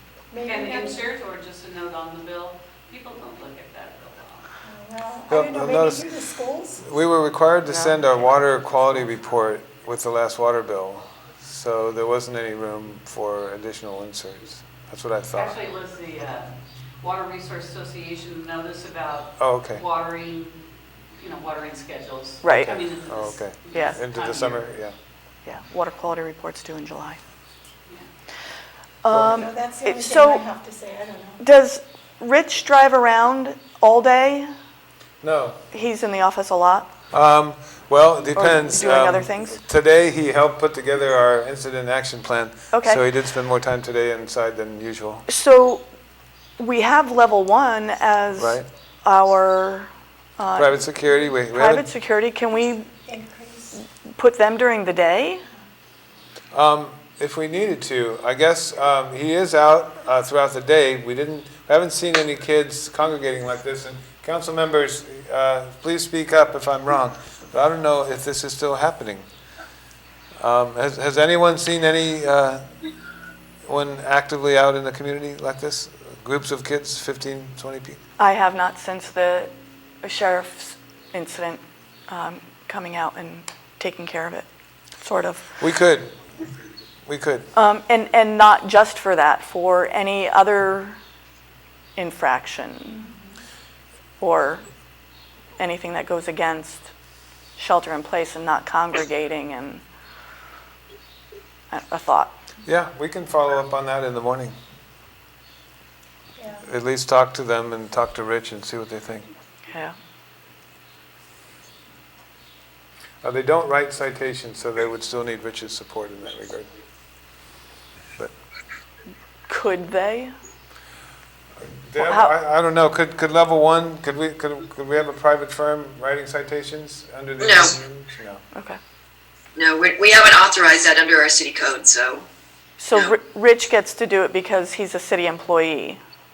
Maybe An have- insert or just a note on the bill? People don't look at that real well. Bill, Well, I don't a know, maybe notice- through the schools? We were required to No. send our water quality report with the last water bill, so there wasn't any room for additional inserts. That's what I thought. Actually, it was the uh, Water Resource Association notice about Oh, okay. watering, you know, watering schedules. Right. coming into Oh, this- okay. Yeah. Into time the of summer, year. yeah. Yeah, water quality report's due in July. No, Um, that's the only it- thing I so- have to say, I don't know. Does Rich drive around all day? No, He's in the office a lot. Um, Well, it depends. doing Um, other things? Today, he helped put together our incident action plan. Okay. So he did spend more time today inside than usual. So we have level one Right. as our uh, Private security, we, we had private security. Can we Increase. put them during the day? a- um, if we needed to, I guess, um, he is out uh, throughout the day. We didn't, we haven't seen any kids congregating like this. And council members, uh, please speak up if I'm wrong, but I don't know if this is still happening. Um, Has, has anyone seen any, uh, one actively out in the community like this? Groups of kids, 15, 20 people? I have not since the sheriff's incident um, coming out and taking care of it, sort of. We could. We could. Um, and, and not just for that, for any other infraction or anything that goes against shelter in place and not congregating and a, a thought. Yeah, we can follow up on that in the morning. Yeah. At least talk to them and talk to Rich and see what they think. Yeah. Uh, they don't write citations, so they would still need Rich's support in that regard. But Could they? Deb, how- I, I don't know. Could could level one? Could we could, could we have a private firm writing citations under the No. no. Okay. No, we, we haven't authorized that under our city code, so, So No. Ri- Rich gets to do it because he's a city employee.